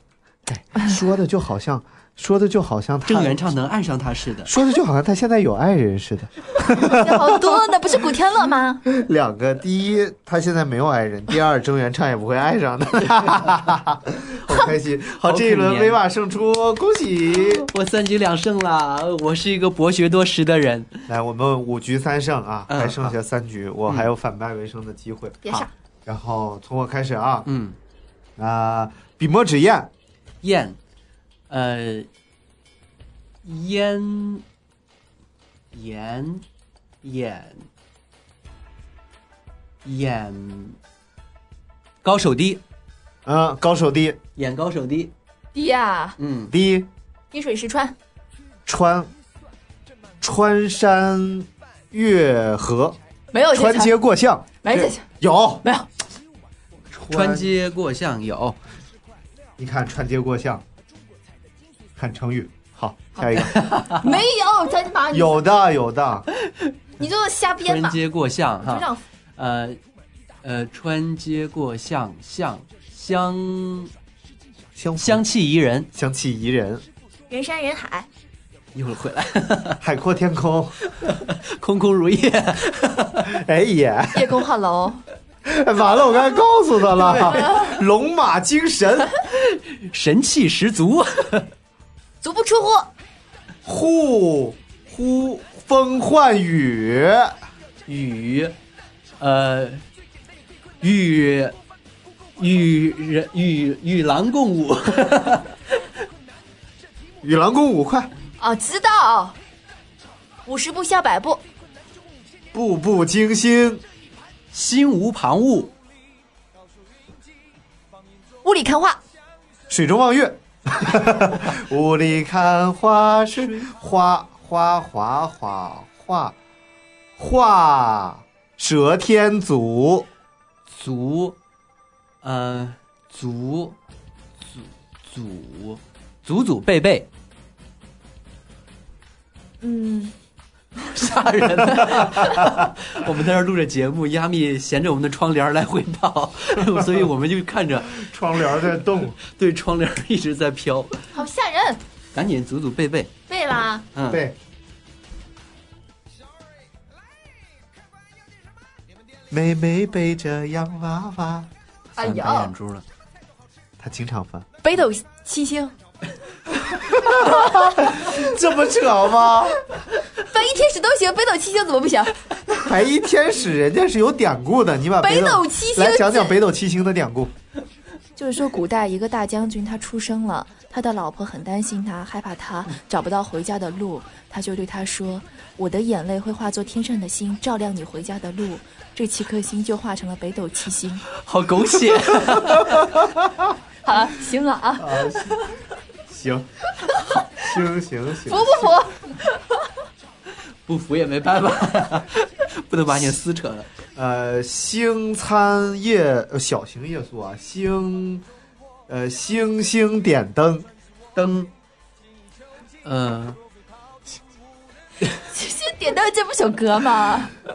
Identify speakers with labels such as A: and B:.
A: 说的就好像，说的就好像他
B: 郑元畅能爱上他似的。
A: 说的就好像他现在有爱人似的。
C: 有好多呢，不是古天 乐吗？
A: 两个，第一，他现在没有爱人；第二，郑元畅也不会爱上他。好开心！好，
B: 好可
A: 这一轮
B: 怜嗯
A: 威瓦胜出，恭喜！
B: 我三局两胜啦，我是一个博学多识的人。
A: 来，我们五局三胜啊，
B: 嗯
A: 还剩下三局，我还有反败为胜的机会。
C: 别
A: 好
C: 傻，
A: 然后从我开始啊，
B: 嗯，
A: 啊，笔墨纸砚，
B: 燕，呃，烟，盐，眼，眼，高手低，
A: 嗯，高手低
B: 眼高手低。
C: 低呀，
B: 嗯，
A: 低
C: 啊滴水石穿，
A: 穿穿山越河，
C: 没有
A: 穿
C: 这词儿，
A: 街过巷，
C: 没这词儿，
A: 有
C: 没有
B: 穿街过巷有，
A: 你看穿街过巷，看成语。好，下一个，
C: 没有，真把你
A: 有的有的，
C: 你就瞎编
B: 穿
C: 吧，
B: 街过巷
C: 就这
A: 啊
B: 哈。
C: 样
B: 呃，呃，穿街过巷，巷香
A: 相符
B: 香气宜人。
A: 香气宜人，
C: 人山人海，
B: 一会儿回来，
A: 海阔天空。
B: 空空如也。
A: 哎也，
C: 夜空汉楼，
A: 完了，我刚才告诉他了，龙马精神，
B: 神气十足，啊
C: 足不出户，
A: 呼呼风唤雨，
B: 与，呃，与与人与与狼共舞，
A: 与狼共舞，快，
C: 哦，知道，五十步笑百步，
A: 步步惊心，
B: 心无旁骛，
C: 雾里看花，
A: 水中望 月，雾里看花是花花花花花画蛇添足，
B: 足，呃，足，祖祖祖祖辈辈，
C: 嗯，
B: 吓人！ 我们在这儿录着节目，亚米衔着我们的窗帘儿来回跑， 所以我们就看着
A: 窗帘在动，
B: 对窗帘儿一直在飘，
C: 好吓人，
B: 赶紧祖祖辈辈，
C: 背啦，
B: 嗯，
A: 对。妹妹背着洋娃娃，
C: 哎
B: 翻白眼
C: 呦，
B: 珠了，
A: 她经常翻，
C: 北斗七星，
A: 这不扯 吗？
C: 白衣天使都行，北斗七星怎么不行？
A: 白衣天使人家是有典故的，你把
C: 北
A: 斗
C: 斗七星
A: 来讲讲北斗七星的典故。
C: 就是说，古代一个大将军他出生了，他的老婆很担心他，害怕他找不到回家的路，他就对他说：“我的眼泪会化作天上的星，照亮你回家的路。”这七颗星就化成了北斗七星。
B: 好狗血。
C: 好了，行了啊，
A: 行，行行行
C: 服，不服？
B: 不服也没办法， 不能把你撕扯了。
A: 呃，星餐夜呃小型夜宿啊，星呃星星点灯，
B: 灯，呃，
C: 这这点到这不首歌吗？